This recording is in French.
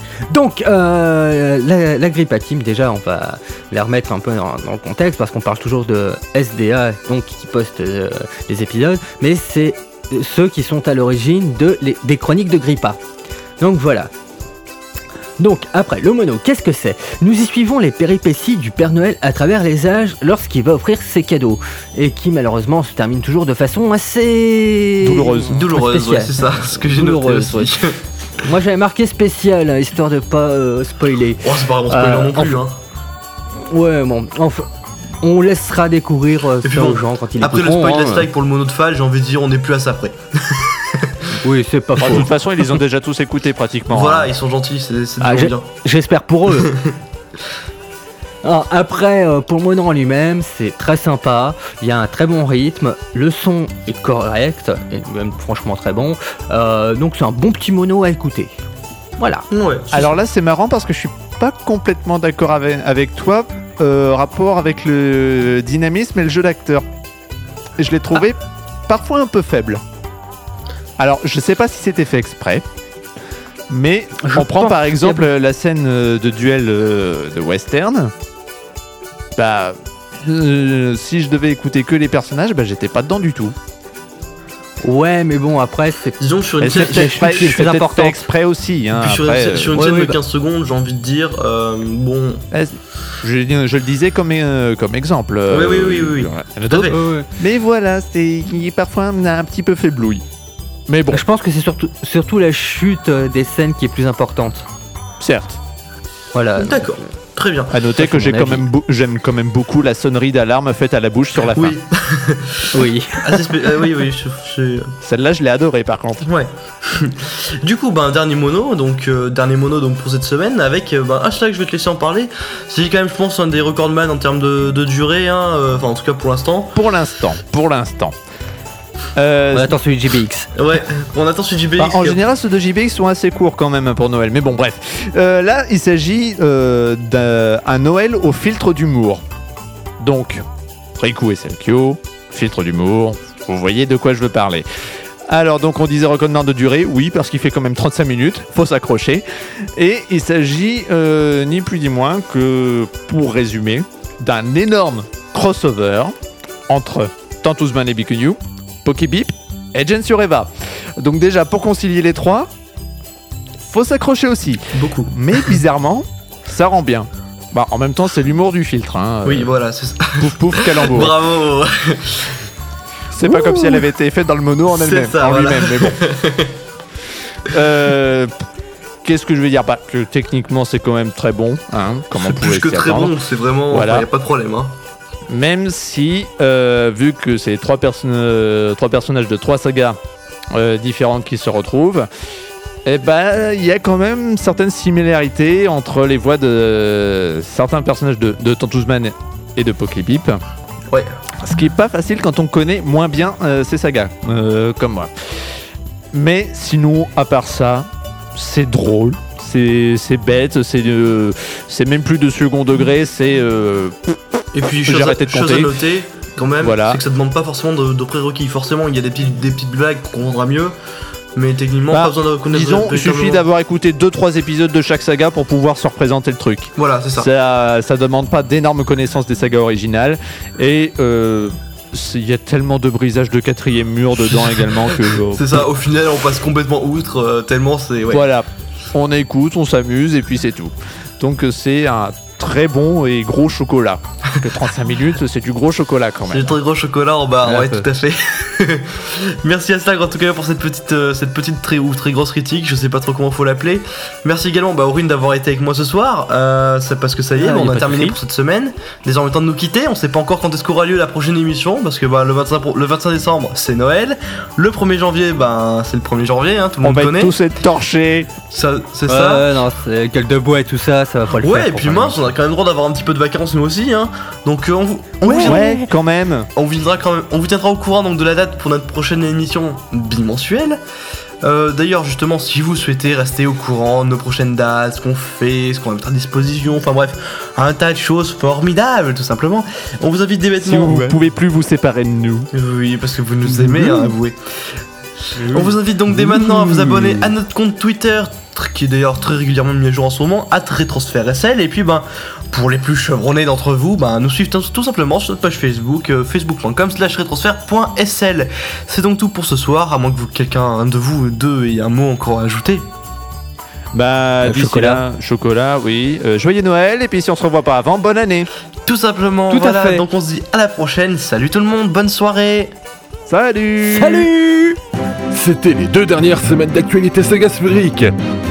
Donc, euh, la, la grippe à team, déjà, on va la remettre un peu dans, dans le contexte parce qu'on parle toujours de SDA, donc qui poste euh, les épisodes, mais c'est ceux qui sont à l'origine de, les- des chroniques de Grippa. Donc voilà. Donc après, le mono, qu'est-ce que c'est? Nous y suivons les péripéties du Père Noël à travers les âges lorsqu'il va offrir ses cadeaux, et qui malheureusement se termine toujours de façon assez Douloureuse. Douloureuse, ouais, c'est ça, ce que j'ai noté. Moi j'avais marqué spécial, hein, histoire de pas euh, spoiler. Oh, c'est pas vraiment spoiler Euh, non plus, hein. Ouais, bon, enfin, on laissera découvrir euh, ça bon, aux gens quand ils Après le écouteront, spoil hein. last like pour le mono de Fall, j'ai envie de dire, on n'est plus à ça près. Oui, c'est pas Enfin, de faux. toute façon, ils les ont déjà tous écoutés pratiquement. voilà, hein. ils sont gentils, c'est Ah, bien. J'espère pour eux. Alors, après, euh, pour le mono en lui-même, c'est très sympa. Il y a un très bon rythme. Le son est correct, et même franchement très bon. Euh, donc, c'est un bon petit mono à écouter. Voilà. Ouais, Alors là, c'est marrant parce que je suis pas complètement d'accord avec, avec toi. euh, rapport avec le dynamisme et le jeu d'acteur. Et je l'ai trouvé parfois un peu faible. Alors, je sais pas si c'était fait exprès. Mais Je on prend par a- exemple la scène euh, de duel euh, de western. Bah, euh, si je devais écouter que les personnages, bah j'étais pas dedans du tout. Ouais, mais bon, après, c'est. Disons sur une c'est scène, fait exprès aussi. hein, puis sur une, après, scène- sur une ouais, scène ouais, de bah- 15 secondes, j'ai envie de dire, euh, bon, euh, je, je le disais comme, euh, comme exemple. euh, Oui, oui, oui, oui, oui. il y en a Tout à d'autres. fait. Mais voilà, c'est il est parfois un, un petit peu faiblouille. Mais bon, Je pense que c'est surtout, surtout la chute euh, des scènes qui est plus importante. certes. Voilà. d'accord, très bien. À noter que j'ai quand même j'aime quand même beaucoup la sonnerie d'alarme faite à la bouche sur la fin. Oui, Oui. spé- euh, oui, oui, je- je- Celle-là, je l'ai adorée par contre. Ouais. du coup, ben dernier mono, donc euh, dernier mono donc pour cette semaine avec euh, ben, hashtag je vais te laisser en parler. C'est quand même je pense un des recordman en termes de, de durée, hein, euh, enfin en tout cas pour l'instant. Pour l'instant, pour l'instant. Euh, On attend celui de JBX. Ouais, on attend sur JBX. Enfin, en général, ceux de JBX sont assez courts quand même pour Noël. Mais bon, bref. Euh, là, il s'agit euh, d'un un Noël au filtre d'humour. Donc, Riku et Selkio, filtre d'humour. Vous voyez de quoi je veux parler. Alors, donc, on disait recommandant de durée, oui, parce qu'il fait quand même 35 minutes, faut s'accrocher. Et il s'agit euh, ni plus ni moins que, pour résumer, d'un énorme crossover entre Tantusman et Bikunyu, Pokébip et Gensureva. Donc déjà, pour concilier les trois, faut s'accrocher aussi. Beaucoup. Mais bizarrement, ça rend bien. Bah, en même temps, c'est l'humour du filtre. Hein. Oui, voilà, c'est ça. Pouf pouf calembour. Bravo. C'est pas comme si elle avait été faite dans le mono en C'est elle-même, ça, en voilà. lui-même, mais bon. Euh, Qu'est-ce que je veux dire? Bah, Que techniquement, c'est quand même très bon, hein, comme on pouvait plus que très attendre. bon, c'est vraiment. Voilà. Il a pas de problème. Hein. Même si, euh, vu que c'est trois, perso- euh, trois personnages de trois sagas euh, différentes qui se retrouvent, eh ben, il y a quand même certaines similarités entre les voix de certains personnages de, de et de Pokébip. Ouais. Ce qui est pas facile quand on connaît moins bien euh, ces sagas, euh, comme moi. Mais sinon, à part ça, c'est drôle. C'est bête, c'est euh, c'est même plus de second degré, c'est euh, Et puis, J'ai arrêté de chose à noter, quand même, Voilà. c'est que ça demande pas forcément de, de prérequis. Forcément, il y a des petites, des petites blagues qu'on comprendra mieux, mais techniquement, Bah, pas besoin de connaître Disons, il suffit d'avoir écouté 2-3 épisodes de chaque saga pour pouvoir se représenter le truc. Voilà, c'est ça. Ça, ça demande pas d'énormes connaissances des sagas originales. Et euh, il y a tellement de brisage de quatrième mur dedans également que. C'est ça, au final, on passe complètement outre, euh, tellement c'est. Ouais. Voilà. On écoute, on s'amuse et puis c'est tout. Donc euh, c'est un très bon et gros chocolat. Parce que 35 minutes, c'est du gros chocolat quand C'est même. du très gros chocolat en bas, Ouais, tout à fait. Merci à Stag en tout cas pour cette petite, euh, cette petite très ou très grosse critique, je sais pas trop comment faut l'appeler. Merci également bah, Aurine d'avoir été avec moi ce soir, euh, c'est parce que ça y est, Ah, y on a terminé pour cette semaine. Désormais temps de nous quitter, on sait pas encore quand est-ce qu'aura lieu la prochaine émission, parce que bah, le, 25, pro- le 25 décembre c'est Noël, le 1er janvier bah, c'est le 1er janvier, hein, tout le On monde va connaît. être tous être torchés. Ça, c'est Ouais, ça. ouais, non, c'est gueule de bois et tout ça, ça va pas le faire. Ouais, et puis mince, on a quand même le droit d'avoir un petit peu de vacances nous aussi, hein. Donc euh, on, vous, on, vous, Ouais, quand même. on, viendra quand même, on vous tiendra au courant donc de la date pour notre prochaine émission bimensuelle. Euh, D'ailleurs, justement, si vous souhaitez rester au courant de nos prochaines dates, ce qu'on fait, ce qu'on va mettre à disposition, enfin bref, un tas de choses formidables, tout simplement, on vous invite des Si vous ne pouvez plus vous séparer de nous. Oui, parce que vous nous aimez, hein, avouez. On vous invite donc dès maintenant à vous abonner à notre compte Twitter, qui est d'ailleurs très régulièrement mis à jour en ce moment, at RetrosphereSL. Et puis, ben, pour les plus chevronnés d'entre vous, ben, nous suivre tout simplement sur notre page Facebook, euh, facebook.com slash retrosphère.sl. C'est donc tout pour ce soir, à moins que vous, quelqu'un un de vous deux ait un mot encore à ajouter. Bah, Euh, d'ici chocolat. là, chocolat, oui. Euh, joyeux Noël, et puis si on se revoit pas avant, bonne année. Tout simplement, Tout à fait. donc on se dit à la prochaine. Salut tout le monde, bonne soirée Salut Salut C'était les deux dernières semaines d'actualité saga sphérique.